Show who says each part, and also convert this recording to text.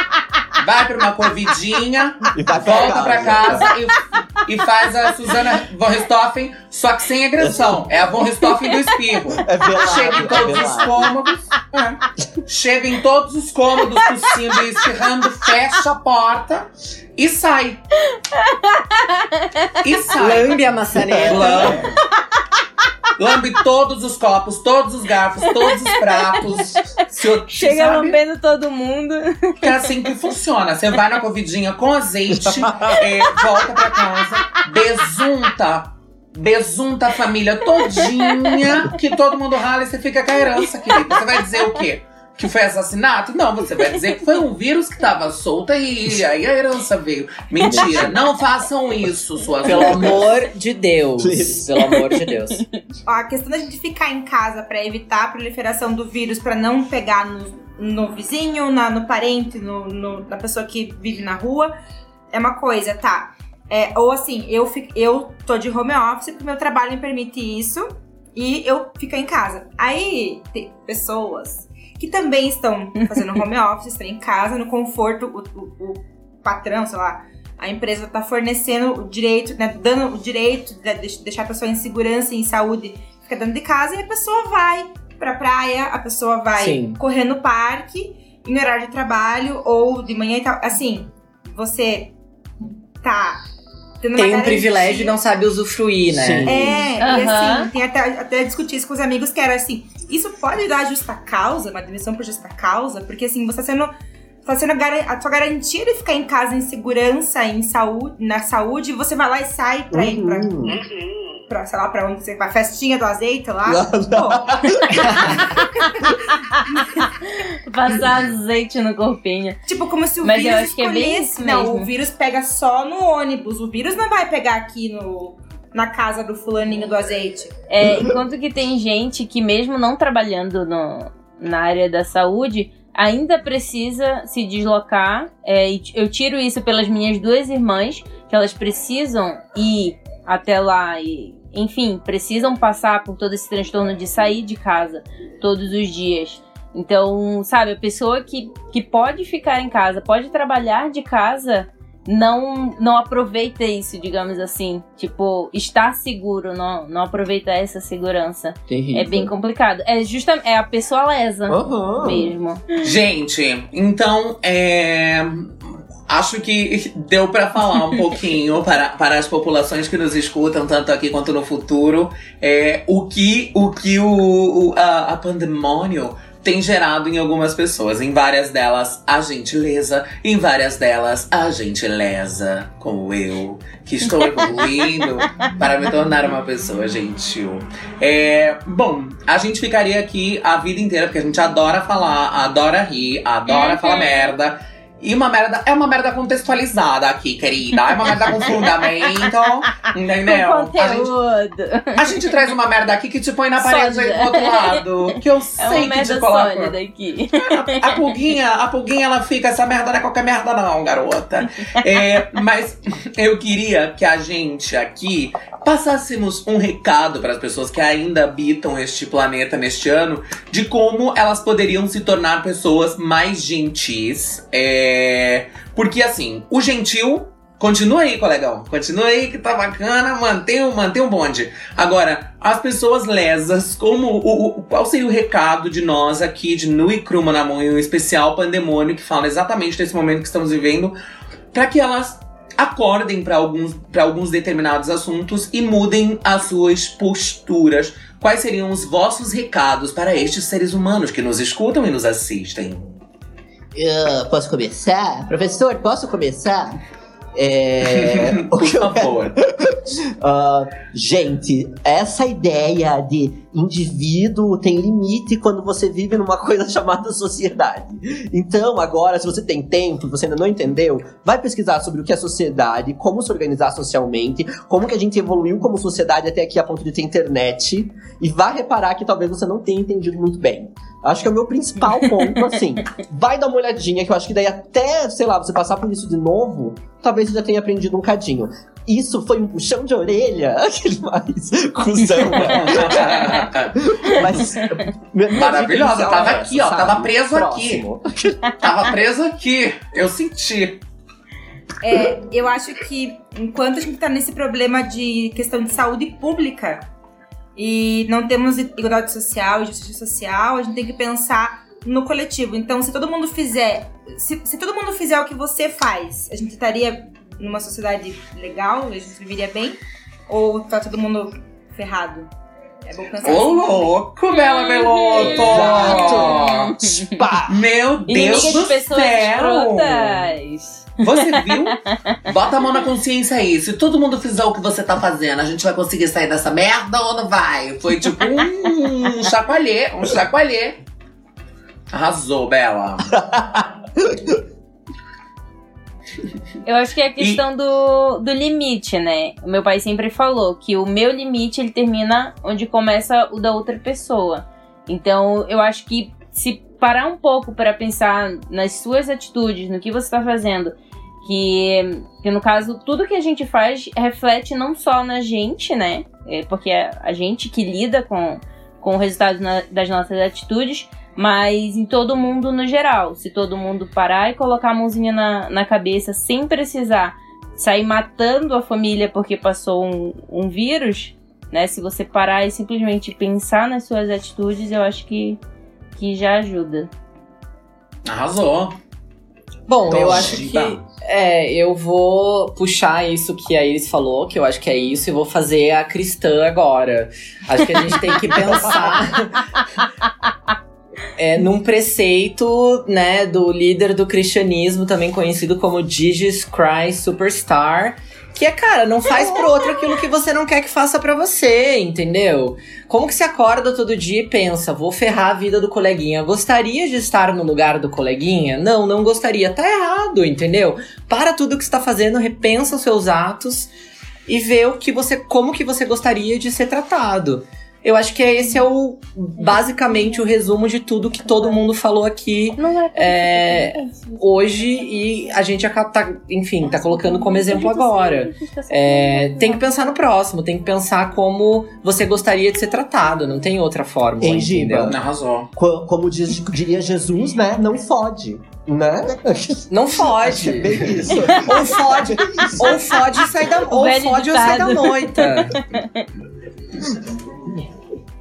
Speaker 1: Vai pra uma covidinha,
Speaker 2: E vai pra
Speaker 1: volta pra casa e, e faz a Susana von Richthofen, só que sem agressão. É a von Richthofen do espirro.
Speaker 2: É velado,
Speaker 1: Chega em
Speaker 2: é
Speaker 1: todos os
Speaker 2: velado.
Speaker 1: cômodos. é. Chega em todos os cômodos, tossindo e espirrando, fecha a porta e sai. E sai.
Speaker 3: Lambe a maçaneta.
Speaker 1: Lambe. Lambe todos os copos, todos os garfos, todos os pratos. Se eu,
Speaker 4: Chega
Speaker 1: sabe?
Speaker 4: lambendo todo mundo.
Speaker 1: Que é assim que funciona. Você vai na covidinha com azeite, é, volta pra casa, besunta. Besunta a família todinha, que todo mundo rala e você fica com a herança, querida. Você vai dizer o quê? Que foi assassinato? Não, você vai dizer que foi um vírus que tava solto e aí a herança veio. Mentira, não façam isso, suas
Speaker 3: Pelo
Speaker 1: loucas.
Speaker 3: amor de Deus.
Speaker 2: Please.
Speaker 3: Pelo amor de Deus.
Speaker 5: Ó, a questão da gente ficar em casa pra evitar a proliferação do vírus, pra não pegar no, no vizinho, na, no parente, no, no- na pessoa que vive na rua, é uma coisa, tá? É, ou assim, eu, fico, eu tô de home office porque meu trabalho me permite isso e eu fico em casa. Aí tem pessoas que também estão fazendo home office, estão em casa, no conforto, o, o- o patrão, sei lá, a empresa tá fornecendo o direito, né, dando o direito de de- deixar a pessoa em segurança e em saúde, fica dentro de casa e a pessoa vai pra praia, a pessoa vai
Speaker 3: Sim.
Speaker 5: correr no parque, em horário de trabalho ou de manhã e tal. Assim, você tá
Speaker 3: Tem um privilégio e não sabe usufruir, né?
Speaker 2: Sim.
Speaker 5: é, e
Speaker 4: Aham.
Speaker 5: assim, tem até, até discutir isso com os amigos que era assim, isso pode dar justa causa, uma demissão por justa causa, porque assim, você tá sendo. Tá sendo a, sua garantia de ficar em casa em segurança, em saúde, na saúde, e você vai lá e sai pra ir pra,
Speaker 2: Uhum.
Speaker 5: Pra, sei lá, pra onde você vai, festinha do azeite lá.
Speaker 4: Passar azeite no corpinho.
Speaker 5: Tipo, como se o
Speaker 4: Mas eu
Speaker 5: vírus
Speaker 4: acho que é
Speaker 5: escolhesse. não,
Speaker 4: mesmo.
Speaker 5: o vírus pega só no ônibus. O vírus não vai pegar aqui no, na casa do fulaninho do azeite.
Speaker 4: É, enquanto que tem gente que, mesmo não trabalhando no- na área da saúde, ainda precisa se deslocar. É, eu tiro isso pelas minhas duas irmãs, que elas precisam ir até lá e, enfim, precisam passar por todo esse transtorno de sair de casa todos os dias. Então, sabe, a pessoa que, que pode ficar em casa, pode trabalhar de casa, não não aproveita isso, digamos assim. Tipo, estar seguro, não, não aproveita essa segurança.
Speaker 2: Terrível.
Speaker 4: É bem complicado. É justamente é a pessoa lesa
Speaker 2: Aham.
Speaker 4: mesmo.
Speaker 1: Gente, então, é. Acho que deu pra falar um pouquinho para, para as populações que nos escutam, tanto aqui quanto no futuro, é, o que, o, que o, o- a, a pandemônio tem gerado em algumas pessoas. Em várias delas, a gentileza. Em várias delas, a gentileza. Como eu, que estou evoluindo para me tornar uma pessoa gentil. É, bom, a gente ficaria aqui a vida inteira, porque a gente adora falar, adora rir, adora
Speaker 4: Uhum.
Speaker 1: falar merda. E uma merda é uma merda contextualizada aqui, querida. É uma merda com fundamento. Entendeu?
Speaker 4: Com
Speaker 1: A gente, a gente traz uma merda aqui que te põe na parede aí
Speaker 4: Sólida.
Speaker 1: do outro lado. Que eu
Speaker 4: É
Speaker 1: sei
Speaker 4: uma
Speaker 1: que
Speaker 4: merda
Speaker 1: te coloca.
Speaker 4: aqui.
Speaker 1: A pulguinha, a pulguinha, ela fica, essa merda não é qualquer merda não, garota. É, mas eu queria que a gente aqui passássemos um recado para as pessoas que ainda habitam este planeta neste ano, de como elas poderiam se tornar pessoas mais gentis. É, porque assim, o gentil Continua aí, colegão. Continua aí que tá bacana. Mantém, o- mantém o bonde. Agora, as pessoas lesas, como o, o- qual seria o recado de nós aqui de Nu e Cru Manamun, em um especial pandemônio que fala exatamente desse momento que estamos vivendo, para que elas acordem para alguns, alguns determinados assuntos e mudem as suas posturas. Quais seriam os vossos recados para estes seres humanos que nos escutam e nos assistem?
Speaker 2: Ah, posso começar? Professor, posso começar? É. o
Speaker 1: Por
Speaker 2: que eu quero-
Speaker 1: favor.
Speaker 2: Ah, gente, essa ideia de indivíduo tem limite quando você vive numa coisa chamada sociedade. Então, agora, se você tem tempo, você ainda não entendeu, vai pesquisar sobre o que é sociedade, como se organizar socialmente, como que a gente evoluiu como sociedade até aqui a ponto de ter internet, e vá reparar que talvez você não tenha entendido muito bem. Acho que é o meu principal ponto, assim. Vai dar uma olhadinha, que eu acho que daí até, sei lá, você passar por isso de novo, talvez você já tenha aprendido um cadinho. Isso foi um puxão de orelha, aquele mais cuzão, né? Mas.
Speaker 1: Maravilhosa, tava aqui, ó,
Speaker 2: sabe?
Speaker 1: tava preso
Speaker 2: Próximo.
Speaker 1: Tava preso aqui. Eu senti.
Speaker 5: É, eu acho que enquanto a gente tá nesse problema de questão de saúde pública e não temos igualdade social e justiça social, a gente tem que pensar no coletivo. Então, se todo mundo fizer, se, se todo mundo fizer o que você faz, a gente estaria numa sociedade legal, a gente viveria bem? Ou tá todo mundo ferrado? É
Speaker 1: Ô,
Speaker 5: assim.
Speaker 1: louco, Bela Veloto!
Speaker 2: Exato. Pá.
Speaker 1: Meu Deus
Speaker 4: Inimiga de
Speaker 1: do
Speaker 4: pessoas
Speaker 1: céu! Você viu? Bota a mão na consciência aí. Se todo mundo fizer o que você tá fazendo, a gente vai conseguir sair dessa merda ou não vai? Foi tipo um chacoalhê, um chacoalhê. Arrasou, Bela.
Speaker 4: Eu acho que é a questão do, do limite, né? O meu pai sempre falou que o meu limite ele termina onde começa o da outra pessoa. Então eu acho que se parar um pouco para pensar nas suas atitudes, no que você tá fazendo, que, que no caso tudo que a gente faz reflete não só na gente, né? É porque é a gente que lida com, com o resultado na- das nossas atitudes, mas em todo mundo no geral. Se todo mundo parar e colocar a mãozinha na, na cabeça sem precisar sair matando a família porque passou um, um vírus, né? Se você parar e simplesmente pensar nas suas atitudes, eu acho que, que já ajuda.
Speaker 1: Arrasou.
Speaker 3: Bom, eu
Speaker 1: Então,
Speaker 3: acho que é, eu vou puxar isso que a Iris falou, que eu acho que é isso, e vou fazer a cristã agora. Acho que a gente tem que pensar é, num preceito, né, do líder do cristianismo, também conhecido como Jesus Christ Superstar, Que é, cara, não faz pro outro aquilo que você não quer que faça pra você, entendeu? Como que você acorda todo dia e pensa, vou ferrar a vida do coleguinha? Gostaria de estar no lugar do coleguinha? Não, não gostaria. Tá errado, entendeu? Para tudo que você tá fazendo, repensa os seus atos e vê o que você, como que você gostaria de ser tratado. Eu acho que esse é o basicamente o resumo de tudo que todo mundo falou aqui
Speaker 4: Não é.
Speaker 3: É, hoje e a gente acaba, tá, enfim, tá colocando como exemplo agora. É, tem que pensar no próximo, tem que pensar como você gostaria de ser tratado, não tem outra forma.
Speaker 2: Ei, Giba.
Speaker 3: entendeu?
Speaker 1: Arrasou.
Speaker 2: Co- Como diz- diria Jesus, né? Não fode. Né?
Speaker 3: Não fode.
Speaker 2: É.
Speaker 3: Ou fode, ou fode e sai da, ou fode ou sai da moita.